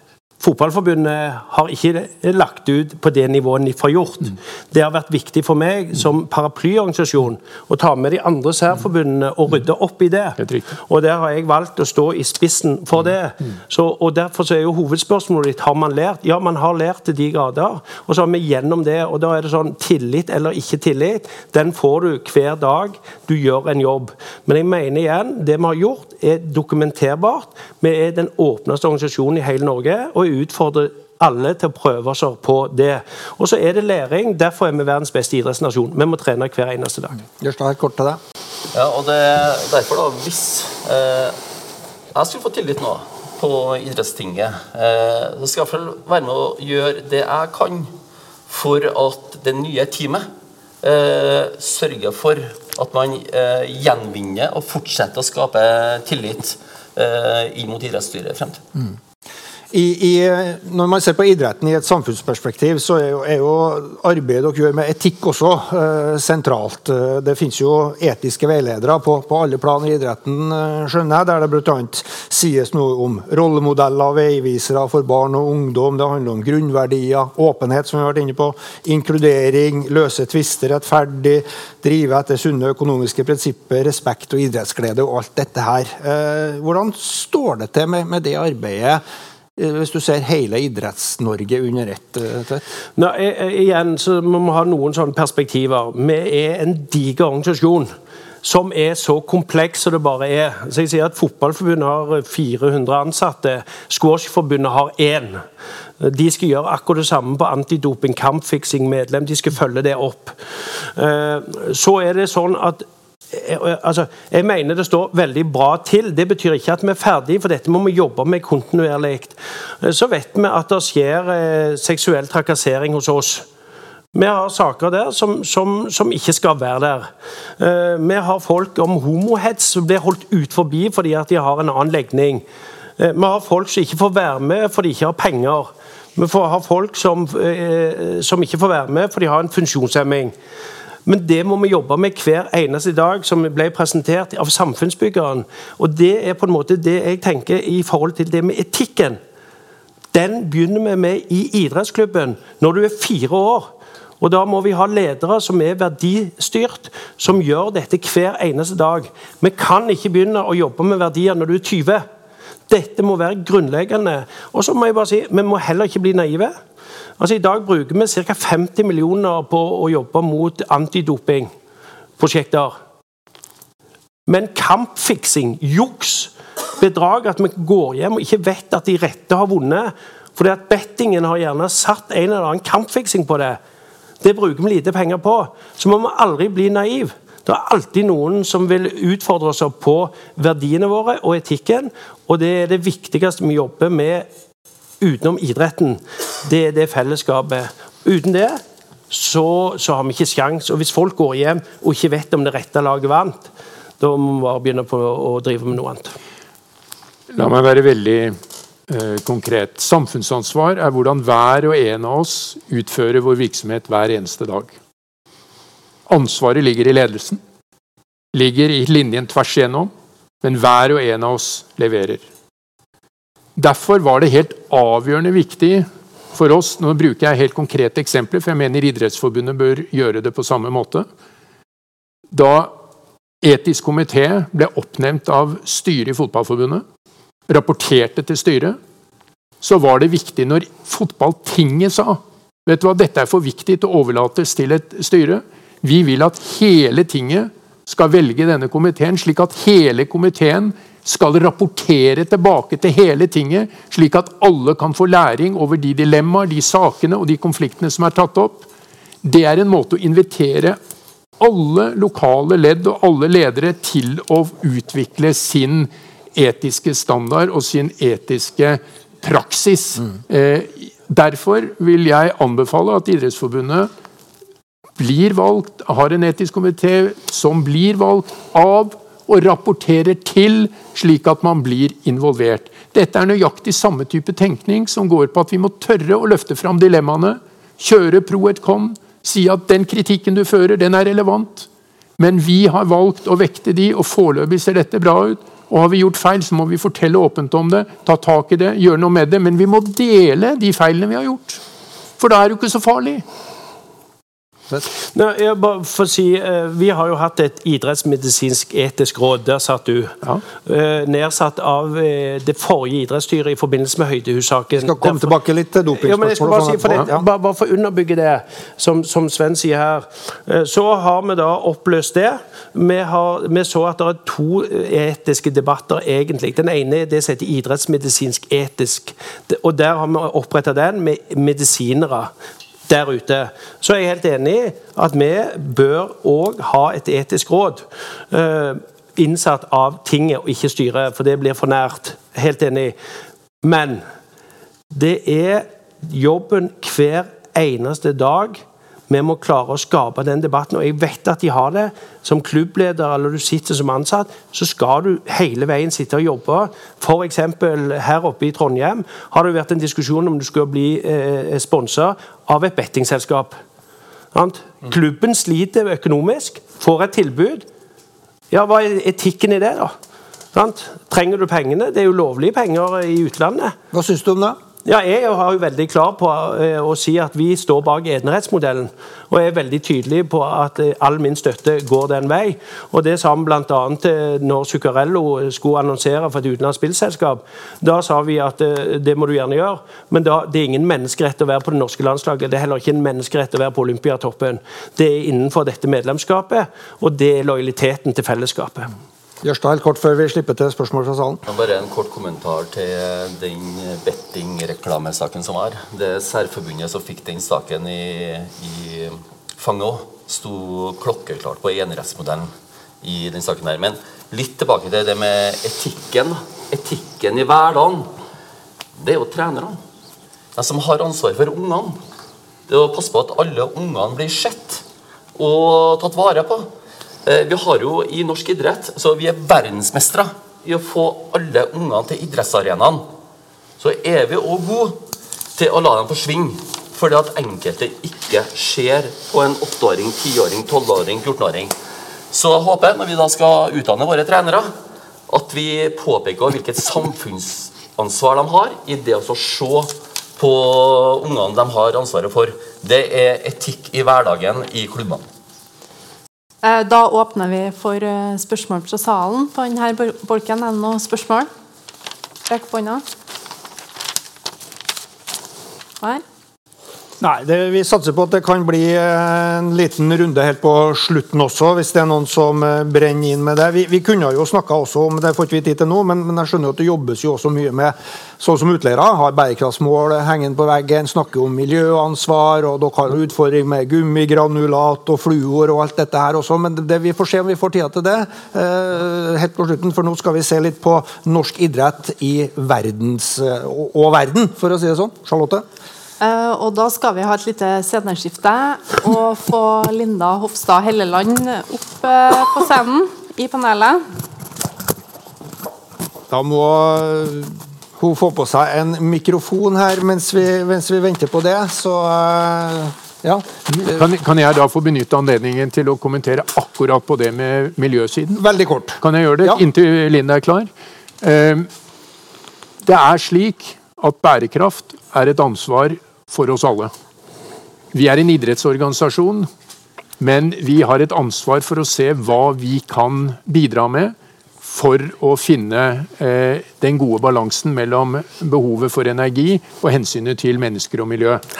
Fotballforbundet har ikke lagt ut på det nivået de har gjort. Mm. Det har vært viktig for meg som paraplyorganisasjon å ta med de andre særforbundene og rydde opp i det. Og der har jeg valgt å stå i spissen for det. Så, og Derfor er jo hovedspørsmålet ditt har man lært. Ja, man har lært til de grader. Og så har vi gjennom det. Og da er det sånn tillit eller ikke tillit. Den får du hver dag du gjør en jobb. Men jeg mener igjen, det vi har gjort, er dokumenterbart. Vi er den åpneste organisasjonen i hele Norge. og utfordre alle til å prøve seg på det. Og så er det læring. Derfor er vi verdens beste idrettsnasjon. Vi må trene hver eneste dag. Gjørstad, kort til deg. Ja, og det er derfor, da, hvis eh, jeg skulle få tillit nå på idrettstinget, eh, så skal jeg iallfall være med å gjøre det jeg kan for at det nye teamet eh, sørger for at man eh, gjenvinner og fortsetter å skape tillit eh, inn mot idrettsstyret frem til. Mm. I, i, når man ser på idretten i et samfunnsperspektiv, så er jo, er jo arbeidet dere gjør med etikk også eh, sentralt. Eh, det finnes jo etiske veiledere på, på alle plan i idretten, eh, skjønner jeg, der det bl.a. sies noe om rollemodeller, veivisere for barn og ungdom. Det handler om grunnverdier, åpenhet, som vi har vært inne på, inkludering, løse tvister rettferdig, drive etter sunne økonomiske prinsipper, respekt og idrettsglede og alt dette her. Eh, hvordan står det til med, med det arbeidet? Eh, hvis du ser hele Idretts-Norge under ett? Eh, Nå, igjen så må vi ha noen sånne perspektiver. Vi er en diger organisasjon som er så kompleks som det bare er. Så jeg sier at Fotballforbundet har 400 ansatte. Squashforbundet har én. De skal gjøre akkurat det samme på antidoping, kampfiksing, medlem. De skal følge det opp. Eh, så er det sånn at altså, jeg mener det står veldig bra til. Det betyr ikke at vi er ferdige, for dette må vi jobbe med kontinuerlig. Så vet vi at det skjer eh, seksuell trakassering hos oss. Vi har saker der som, som, som ikke skal være der. Eh, vi har folk om homohets som blir holdt ut forbi fordi at de har en annen legning. Eh, vi har folk som ikke får være med fordi de ikke har penger. Vi får ha folk som, eh, som ikke får være med fordi de har en funksjonshemming. Men det må vi jobbe med hver eneste dag, som ble presentert av Samfunnsbyggeren. Og det er på en måte det jeg tenker i forhold til det med etikken. Den begynner vi med i idrettsklubben når du er fire år. Og Da må vi ha ledere som er verdistyrt, som gjør dette hver eneste dag. Vi kan ikke begynne å jobbe med verdier når du er 20. Dette må være grunnleggende. Og så må jeg bare si, Vi må heller ikke bli naive. Altså I dag bruker vi ca. 50 millioner på å jobbe mot antidopingprosjekter. Men kampfiksing, juks, bedrag, at vi går hjem og ikke vet at de rette har vunnet fordi at bettingen har gjerne satt en eller annen kampfiksing på det. Det bruker vi lite penger på. Så må vi aldri bli naive. Det er alltid noen som vil utfordre oss på verdiene våre og etikken. Og det er det viktigste vi jobber med utenom idretten, det er det fellesskapet. Uten det så, så har vi ikke sjans. Og hvis folk går hjem og ikke vet om det rette laget vant, da må vi bare begynne på å drive med noe annet. La meg være veldig eh, konkret. Samfunnsansvar er hvordan hver og en av oss utfører vår virksomhet hver eneste dag. Ansvaret ligger i ledelsen, ligger i linjen tvers igjennom, men hver og en av oss leverer. Derfor var det helt avgjørende viktig for oss Nå bruker jeg helt konkrete eksempler, for jeg mener Idrettsforbundet bør gjøre det på samme måte. Da etisk komité ble oppnevnt av styret i Fotballforbundet, rapporterte til styret, så var det viktig når fotballtinget sa vet du hva, dette er for viktig til å overlates til et styre. Vi vil at hele tinget skal velge denne komiteen, slik at hele komiteen skal rapportere tilbake til hele tinget, slik at alle kan få læring over de dilemmaer, de sakene og de konfliktene som er tatt opp. Det er en måte å invitere alle lokale ledd og alle ledere til å utvikle sin etiske standard og sin etiske praksis. Mm. Eh, derfor vil jeg anbefale at Idrettsforbundet blir valgt, har en etisk komité som blir valgt av og rapporterer til, slik at man blir involvert. Dette er nøyaktig samme type tenkning som går på at vi må tørre å løfte fram dilemmaene, kjøre pro et con, si at den kritikken du fører, den er relevant. Men vi har valgt å vekte de, og foreløpig ser dette bra ut. Og Har vi gjort feil, så må vi fortelle åpent om det, ta tak i det, gjøre noe med det. Men vi må dele de feilene vi har gjort. For da er det jo ikke så farlig. Nei, jeg bare for å si, eh, Vi har jo hatt et idrettsmedisinsk etisk råd. Der satt du. Ja. Eh, Nedsatt av eh, det forrige idrettsstyret i forbindelse med Høydehussaken. Skal komme Derfor- tilbake litt til Ja, men jeg skal dopingspørsmål. bare, si. Ja. bare, bare for å underbygge det, som, som Sven sier her, så har vi da oppløst det. Vi, har, vi så at det er to etiske debatter, egentlig. Den ene er det som heter idrettsmedisinsk etisk. Og der har vi oppretta den med medisinere der ute. Så er jeg helt enig i at vi bør òg ha et etisk råd. eh, innsatt av tinget og ikke styret, for det blir for nært. Helt enig. Men det er jobben hver eneste dag. Vi må klare å skape den debatten. Og jeg vet at de har det. Som klubbleder eller du sitter som ansatt, så skal du hele veien sitte og jobbe. F.eks. her oppe i Trondheim har det vært en diskusjon om du skal bli eh, sponsa av et bettingselskap. Klubben sliter økonomisk, får et tilbud. Ja, Hva er etikken i det, da? Trenger du pengene? Det er jo lovlige penger i utlandet. Hva syns du om det? Ja, jeg er jo veldig klar på eh, å si at vi står bak enerettsmodellen. Og er veldig tydelig på at eh, all min støtte går den vei. Og Det sa vi bl.a. når Zuccarello skulle annonsere for et utenlandsk spillselskap. Da sa vi at eh, det må du gjerne gjøre, men da, det er ingen menneskerett å være på det norske landslaget. Det er heller ikke en menneskerett å være på Olympiatoppen. Det er innenfor dette medlemskapet, og det er lojaliteten til fellesskapet. Jørstad, helt kort før vi slipper til spørsmål fra salen. Bare en kort kommentar til den betting-reklamesaken som var. Det Særforbundet som fikk den saken i, i fanget òg. Sto klokkeklart på enerettsmodellen i den saken der. Men litt tilbake til det med etikken. Etikken i hverdagen. Det er jo trenerne. De som har ansvar for ungene. Det er å passe på at alle ungene blir sett og tatt vare på. Eh, Vi har jo i norsk idrett så vi er verdensmestere i å få alle ungene til idrettsarenaen. Så er vi òg gode til å la dem forsvinne. Fordi at enkelte ikke ser på en åtteåring, tiåring, tolvåring, 14-åring. Så jeg håper, når vi da skal utdanne våre trenere, at vi påpeker hvilket samfunnsansvar de har i det å se på ungene de har ansvaret for. Det er etikk i hverdagen i klubbene. Eh, Da åpner vi for eh, spørsmål fra salen på denne bolken. Er det noen spørsmål? Rekk opp hånda. Her. Nei, det, Vi satser på at det kan bli eh, en liten runde helt på slutten også, hvis det er noen som eh, brenner inn med det. Vi, vi kunne jo snakka også om det, får ikke vi tid til nå, men, men jeg skjønner jo at det jobbes jo også mye med sånn som utleiere. Har bærekraftsmål hengende på veggen, snakker om miljøansvar, og dere har utfordring med gummigranulat og fluor og alt dette her også. Men det, vi får se om vi får tida til det eh, helt på slutten, for nå skal vi se litt på norsk idrett i verdens, og, og verden, for å si det sånn. Charlotte? Eh, og da skal vi ha et lite sceneskifte og få Linda Hofstad Helleland opp uh, på scenen i panelet. Da må hun få på seg en mikrofon her mens vi, mens vi venter på det, så uh, ja. Kan, kan jeg da få benytte anledningen til å kommentere akkurat på det med miljøsiden? Veldig kort. Kan jeg gjøre det Ja. inntil Linda er klar? Det er slik at bærekraft er et ansvar for oss alle. Vi er en idrettsorganisasjon, men vi har et ansvar for å se hva vi kan bidra med for å finne eh, den gode balansen mellom behovet for energi og hensynet til mennesker og miljø.